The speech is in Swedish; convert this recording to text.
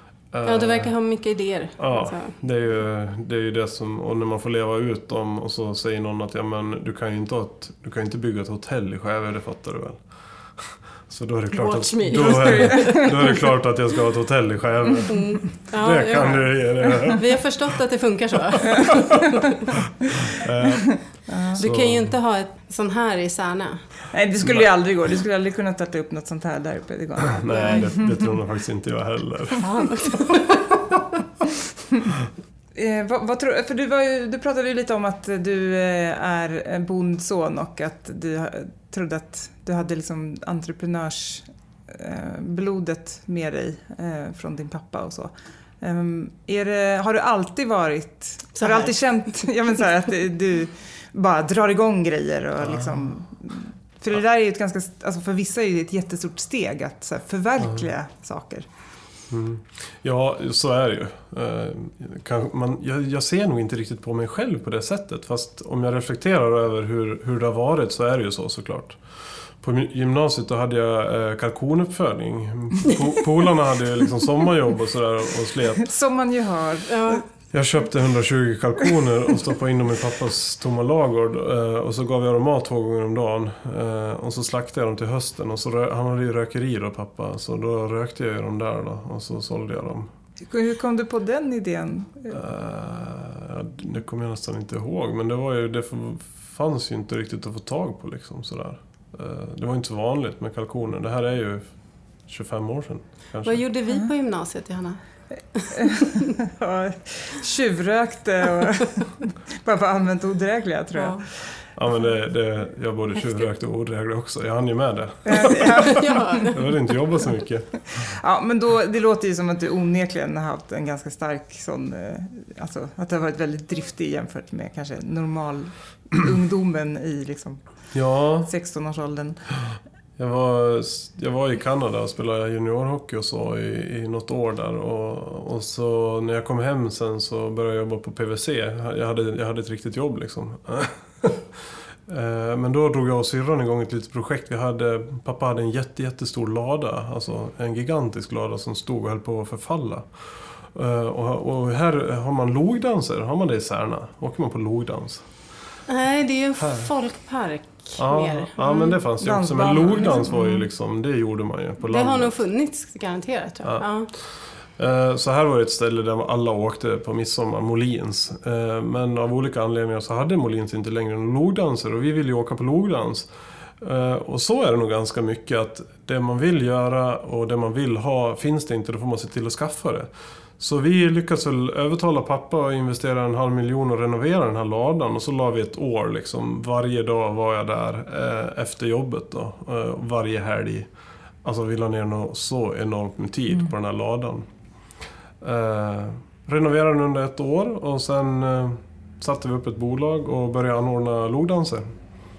Ja, du Eh, verkar ha mycket idéer. Ja, Alltså. det är, ju, det är ju det som... Och när man får leva ut dem och så säger någon att ja, men, du kan ju inte, ett, du kan inte bygga ett hotell i Skövde, det fattar du väl? Så då är det klart, Watch att, då är, då är det klart att jag ska ha ett hotell i Skövde. Mm. Ja, det kan ja. du ge det. Vi har förstått att det funkar så. Eh, Du så- kan ju inte ha ett sån här i Särna. Nej, det skulle ju aldrig gå. Du skulle aldrig kunna starta upp något sånt här där uppe. Det går. Nej, det, det tror nog faktiskt inte jag heller. Eh, vad, vad tror, för du, var ju, du pratade ju lite om att du eh, är en bondson och att du trodde att du hade liksom entreprenörsblodet med dig eh, från din pappa och så. Ehm, är det, har du alltid varit... Har du alltid känt ja, men så här, att du... bara drar igång grejer och liksom för det där är ju ett ganska, alltså för vissa är det ett jättestort steg att förverkliga saker. Mm. Ja, så är det ju. Eh, man, jag, ser nog inte riktigt på mig själv på det sättet. Fast om jag reflekterar över hur, hur det har varit så är det ju så såklart. På gymnasiet då hade jag eh, kalkonuppfödning. Polarna hade liksom sommarjobb och sådär och slet. Som man ju har. Ja. Jag köpte 120 kalkoner och stoppade in dem i pappas tomma lagård. Eh, och så gav jag dem mat två gånger om dagen. Eh, och så slaktade jag dem till hösten. Och så han hade ju rökeri då pappa. Så då rökte jag dem där då. Och så sålde jag dem. Hur kom du på den idén? Uh, det kommer jag nästan inte ihåg. Men det, var ju, det fanns ju inte riktigt att få tag på liksom sådär. Uh, det var inte så vanligt med kalkoner. Det här är ju 25 år sedan. Kanske. Vad gjorde vi på gymnasiet, Johanna? ja, tjuvrökte och bara använt odrägliga tror jag. Ja. Ja men det, det, jag både tjuvrökte och odräglig också. Jag hann ju med det. jag behövde inte jobba så mycket. Ja men då, det låter ju som att du onekligen har haft en ganska stark sån, eh, alltså att du har varit väldigt driftig jämfört med kanske normal ungdomen i liksom ja. 16-årsåldern. Jag var, jag var i Kanada och spelade juniorhockey och så i, i något år där. Och, och så när jag kom hem sen så började jag jobba på PVC. Jag hade, jag hade ett riktigt jobb liksom. Eh, men då drog jag och syrran igång ett litet projekt. Vi hade, pappa hade en jätte, jättestor lada. Alltså en gigantisk lada som stod och höll på att förfalla. Eh, och, och här har man logdanser. Har man det i Särna? Åker man på logdans? Nej, det är ju en folkpark ja, mer. Mm. Ja, men det fanns ju också. Men logdans var ju mm. liksom, det gjorde man ju på landet. Det har nog funnits garanterat tror jag. Ja. Eh, så här var det ett ställe där alla åkte på midsommar, Molins. Eh, men av olika anledningar så hade Molins inte längre någon logdanser och vi ville ju åka på logdans. Eh, och så är det nog ganska mycket att det man vill göra och det man vill ha finns det inte, då får man se till att skaffa det. Så vi lyckades väl övertala pappa att investera en halv miljon och renovera den här ladan. Och så la vi ett år liksom. Varje dag var jag där eh, efter jobbet då. Eh, varje helg. Alltså vi la ner något så enormt med tid mm. på den här ladan. Eh, renoverade den under ett år och sen eh, satte vi upp ett bolag och började anordna logdanser.